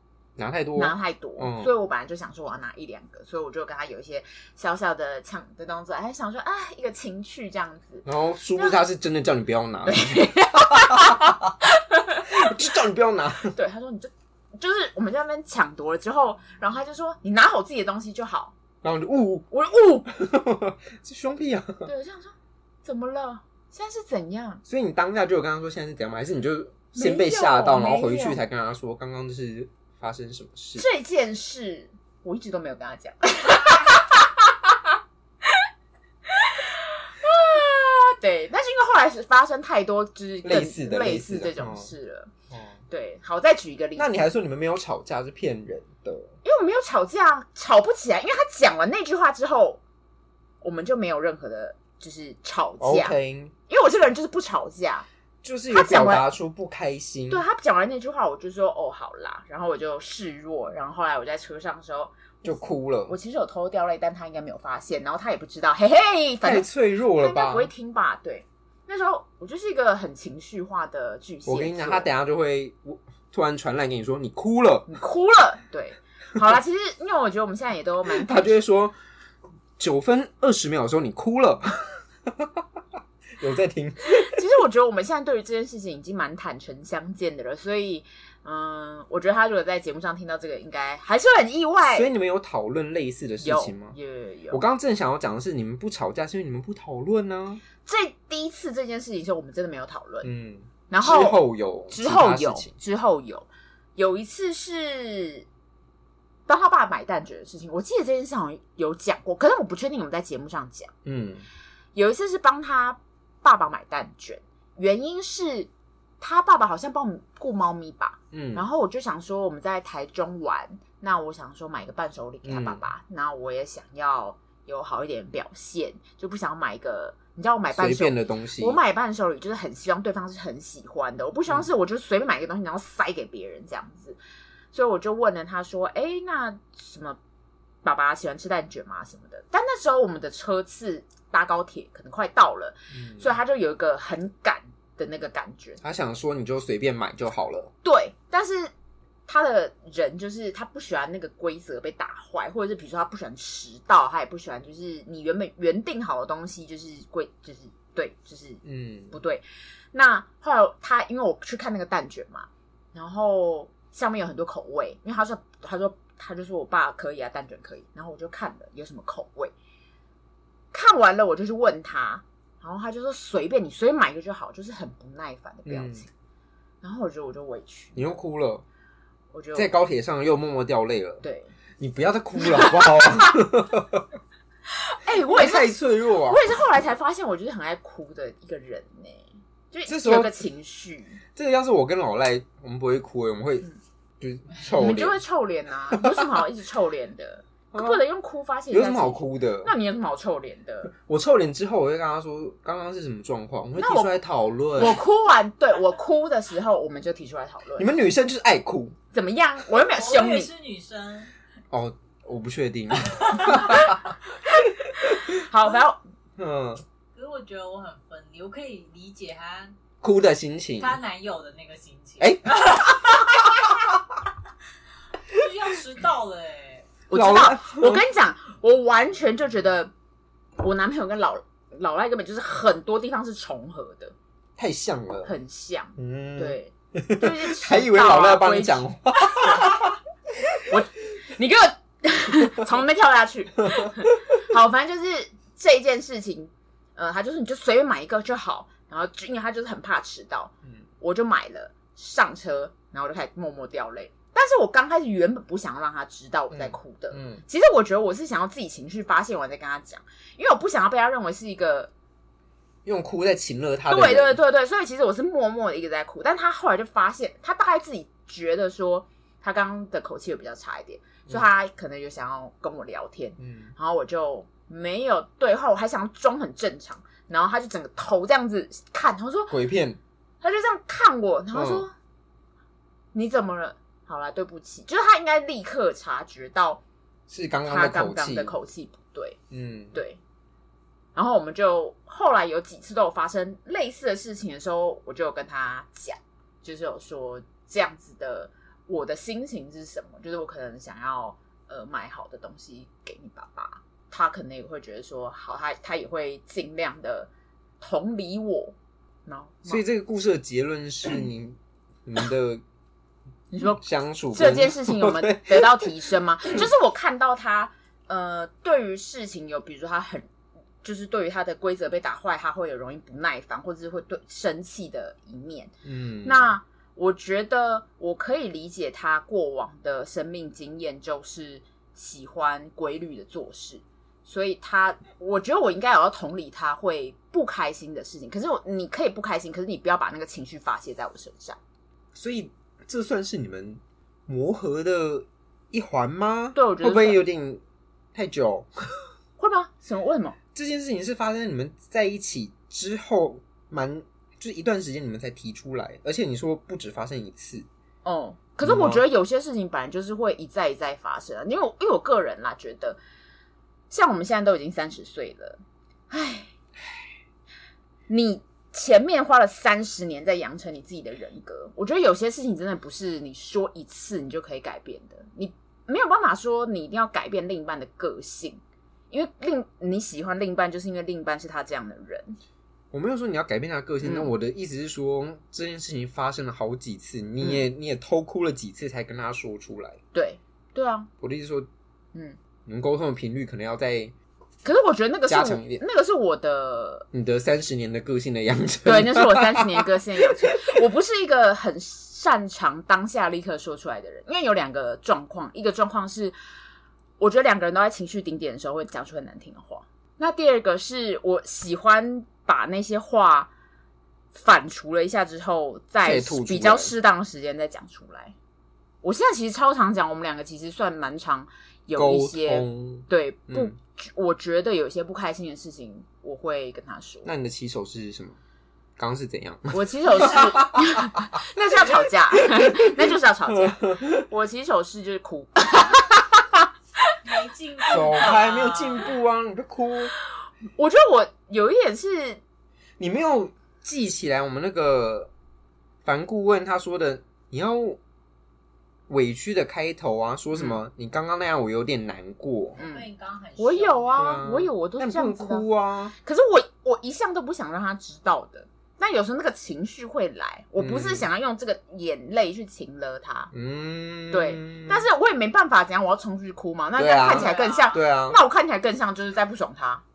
拿太多，拿太多，嗯所以我本来就想说我要拿一两个，所以我就跟他有一些小小的抢的动作，还想说啊一个情趣这样子，然后殊不知他是真的叫你不要 拿，就叫你不要拿。对，他说你就就是我们在那边抢夺了之后，然后他就说你拿好自己的东西就好。然后你就呜，我就哦，是胸屁啊！对，我就想说怎么了？现在是怎样？所以你当下就有跟他说现在是怎样吗？还是你就先被吓到，没有然后回去没有才跟他说刚刚就是发生什么事？这件事我一直都没有跟 他讲。啊对，但是因为后来是发生太多就是更类似的类类似似的这种嗯事了。哦对，好，再举一个例子。那你还说你们没有吵架是骗人的？因为我们没有吵架，吵不起来，因为他讲完那句话之后，我们就没有任何的，就是吵架。 OK，因为我这个人就是不吵架，就是有他表讲完达出不开心。对他讲完那句话，我就说哦好啦，然后我就示弱，然后后来我在车上的时候，就哭了我，其实有偷掉泪，但他应该没有发现，然后他也不知道，嘿嘿，反太正脆弱他了应该吧不？会听吧？对，那时候我就是一个很情绪化的巨蟹座，我跟你讲，他等下就会我突然传来给你说你哭了，你哭了，对，好啦，其实因为我觉得我们现在也都蛮 他就会说九分二十秒的时候你哭了， 有在听？其实我觉得我们现在对于这件事情已经蛮坦诚相见的了，所以，嗯，我觉得他如果在节目上听到这个，应该还是会很意外。所以你们有讨论类似的事情吗？有有我有，刚刚正想要讲的是，你们不吵架是因为你们不讨论啊呢。这第一次这件事情是我们真的没有讨论，嗯，然后之后有之后其他有事情之后有有一次是帮他爸买蛋卷的事情，我记得这件事好像有讲过，可是我不确定我们在节目上讲。嗯，有一次是帮他爸爸买蛋卷，原因是他爸爸好像帮我们雇猫咪吧。嗯，然后我就想说，我啊们在台中玩，那我想说买一个伴手礼给他爸爸，那我也想要有好一点表现，就不想买一个，你知道我买伴随手便的东西，我买伴手礼就是很希望对方是很喜欢的，我不希望是我就随便买一个东西然后塞给别人这样子，所以我就问了他说：“哎，那什么爸爸喜欢吃蛋卷吗？什么的？”但那时候我们的车次搭高铁可能快到了，嗯所以他就有一个很赶的那个感觉。他想说你就随便买就好了，对，但是他的人就是他不喜欢那个规则被打坏，或者是比如说他不喜欢迟到，他也不喜欢就是你原本原定好的东西就是规就是对就是嗯，不对。那后来他因为我去看那个蛋卷嘛，然后上面有很多口味，因为他说他说他就说我爸可以啊，蛋卷可以，然后我就看了有什么口味，看完了我就去问他，然后他就说随便你随便买一个就好，就是很不耐烦的表情。然后我觉得我就委屈，你又哭了，我就在高铁上又默默掉泪了，对，你不要再哭了好不好？哎、 我也是太脆弱啊我！也是后来才发现，我就是很爱哭的一个人呢、就这是时候有个情绪，这个要是我跟老赖，我们不会哭、欸我们会嗯就是你臭们脸就，会臭脸 啊，有什么好一直臭脸的？啊不能用哭发泄一下有自什己么好？哭的？那你有什么好臭脸的？我臭脸之后，我会跟他说刚刚是什么状况，我们会那提我出来讨我论。哭完，对我哭的时候，我们就提出来讨你论，们女生就是爱哭怎么样？我又没有我凶也你。是女生，哦，我不确 定。好，反正嗯，可是我觉得我很分离，我可以理解她哭的心情，她男友的那个心情。嗯 哎就是要迟到了哎、我知老道赖，我跟你讲，我完全就觉得我男朋友跟老老赖根本就是很多地方是重合的，太像了。很像。嗯，，对，就是迟还以为到啊老赖帮你规矩讲话，你给 我从那边跳下去。 好，反正就是这一件事情，呃，他就是你就随便买一个就好，然后就因为他就是很怕迟到，嗯我就买了，上车，然后我就开始默默掉泪。但是我刚开始原本不想要让他知道我在哭的，嗯，其实我觉得我是想要自己情绪发泄完再跟他讲，因为我不想要被他认为是一个用哭在请乐他的对人。对对对，所以其实我是默默的一直在哭，但他后来就发现，他大概自己觉得说他刚刚的口气有比较差一点，所以他可能有想要跟我聊天，嗯，然后我就没有对话，我还想装很正常，然后他就整个头这样子看，他说鬼片，他就这样看我，然后说、嗯你怎么了？好啦，对不起，就是他应该立刻察觉到是刚刚他的刚口刚气，的口气不对，嗯，对。然后我们就后来有几次都有发生类似的事情的时候，我就有跟他讲，就是有说这样子的我的心情是什么，就是我可能想要呃买好的东西给你爸爸，他可能也会觉得说好，他他也会尽量的同理我。然后所以这个故事的结论是你你们的你说相处这跟件事情有没 有对得到提升吗？就是我看到他，呃，对于事情有，比如说他很，就是对于他的规则被打坏，他会有容易不耐烦，或者是会对生气的一面。嗯，那我觉得我可以理解他过往的生命经验，就是喜欢规律的做事，所以他，我觉得我应该也要同理他会不开心的事情。可是我，你可以不开心，可是你不要把那个情绪发泄在我身上。所以这算是你们磨合的一环吗？对我觉得会不会算有点太久？会吗？什么？为什么？这件事情是发生在你们在一起之后，蛮就是一段时间你们才提出来，而且你说不止发生一次，哦、可是嗯我哦觉得有些事情本来就是会一再一再发生啊，因为我因为我个人啦，觉得像我们现在都已经三十岁了，唉，你前面花了三十年在养成你自己的人格，我觉得有些事情真的不是你说一次你就可以改变的，你没有办法说你一定要改变另一半的个性。因为另你喜欢另一半，就是因为另一半是他这样的人，我没有说你要改变他的个性，嗯但我的意思是说，这件事情发生了好几次，嗯你也、你也偷哭了几次才跟他说出来。对对啊，我的意思说，嗯。你们沟通的频率可能要在可是我觉得那个是加我强一点那个是我的你的三十年的个性的养成。 对，那是我三十年歌线养成。我不是一个很擅长当下立刻说出来的人，因为有两个状况，一个状况是我觉得两个人都在情绪顶点的时候会讲出很难听的话，那第二个是我喜欢把那些话反刍了一下之后，在再吐出来比较适当的时间再讲出来。我现在其实超常讲，我们两个其实算蛮常有一沟些通。对不、嗯我觉得有一些不开心的事情，我会跟他说。那你的起手是什么？刚刚是怎样？我起手 式， 那是要吵架， 那就是要吵架。我起手式就 是哭，没进步，走开，没有进。步啊！你就哭，我觉得我有一点是你没有记起来我们那个樊顾问他说的，你要委屈的开头啊，说什么、你刚刚那样我有点难过，所以你刚刚很凶我有对啊，啊，我有，我都那是你这不能样子的啊。哭啊，可是我我一向都不想让他知道的。但有时候那个情绪会来，我不是嗯想要用这个眼泪去情勒他，嗯，对，但是我也没办法，怎样我要冲出去哭嘛？那对啊那看起来更像，对啊，那我看起来更像就是在不爽他。